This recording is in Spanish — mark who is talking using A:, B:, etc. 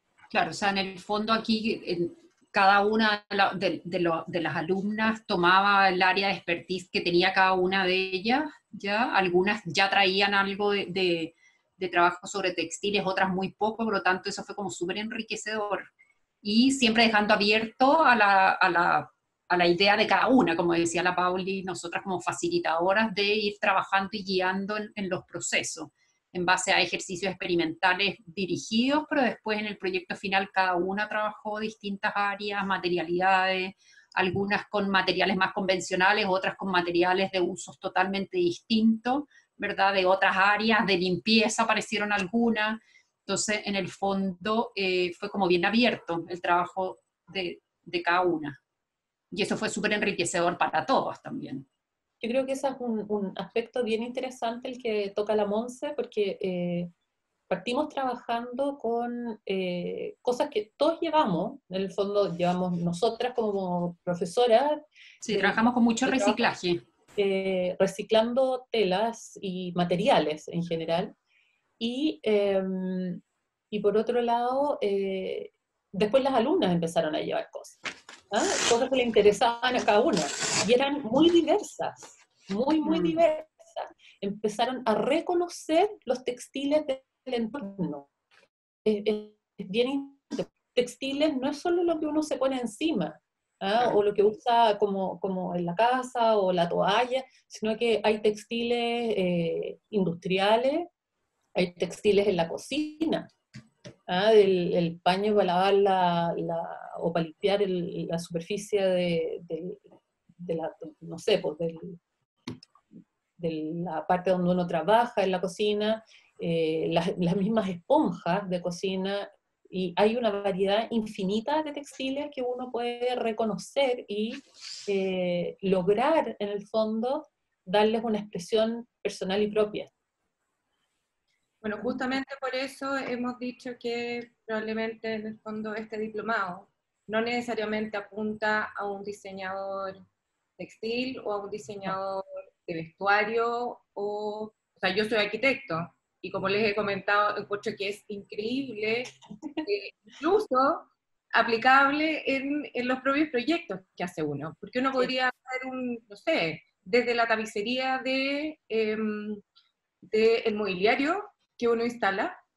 A: Claro, o sea, en el fondo aquí cada una de, las alumnas tomaba el área de expertise que tenía cada una de ellas, ya algunas ya traían algo de, trabajo sobre textiles, otras muy poco, por lo tanto eso fue como súper enriquecedor. Y siempre dejando abierto a la idea de cada una, como decía la Pauli, nosotras como facilitadoras de ir trabajando y guiando en, los procesos, en base a ejercicios experimentales dirigidos, pero después en el proyecto final cada una trabajó distintas áreas, materialidades, algunas con materiales más convencionales, otras con materiales de usos totalmente distintos, ¿verdad? De otras áreas, de limpieza aparecieron algunas. Entonces, en el fondo, eh, fue como bien abierto el trabajo de, cada una. Y eso fue súper enriquecedor para todos también.
B: Yo creo que ese es un, aspecto bien interesante el que toca la Monse, porque eh, partimos trabajando con eh, cosas que todos llevamos, en el fondo llevamos nosotras como profesoras.
A: Sí, trabajamos con mucho reciclaje.
B: Eh, reciclando telas y materiales en general. Y, em, y por otro lado, después las alumnas empezaron a llevar cosas. ¿Ah? cosas que le interesaban a cada una, y eran muy diversas, muy, muy mm. diversas. Empezaron a reconocer los textiles del entorno. Es, bien textiles no es solo lo que uno se pone encima, ¿ah? o lo que usa como, como, en la casa, o la toalla, sino que hay textiles eh, industriales, hay textiles en la cocina, ¿ah? el paño para lavar la, o para limpiar la superficie de, la, no sé, pues de la parte donde uno trabaja en la cocina, eh, las, mismas esponjas de cocina, y hay una variedad infinita de textiles que uno puede reconocer y eh, lograr, en el fondo, darles una expresión personal y propia.
C: Bueno, justamente por eso hemos dicho que probablemente en el fondo este diplomado no necesariamente apunta a un diseñador textil o a un diseñador de vestuario o, o sea, yo soy arquitecto y como les he comentado, encuentro que es increíble, eh, incluso aplicable en, en, los propios proyectos que hace uno, porque uno podría hacer un, no sé, desde la tapicería de, eh, de el mobiliario que uno instala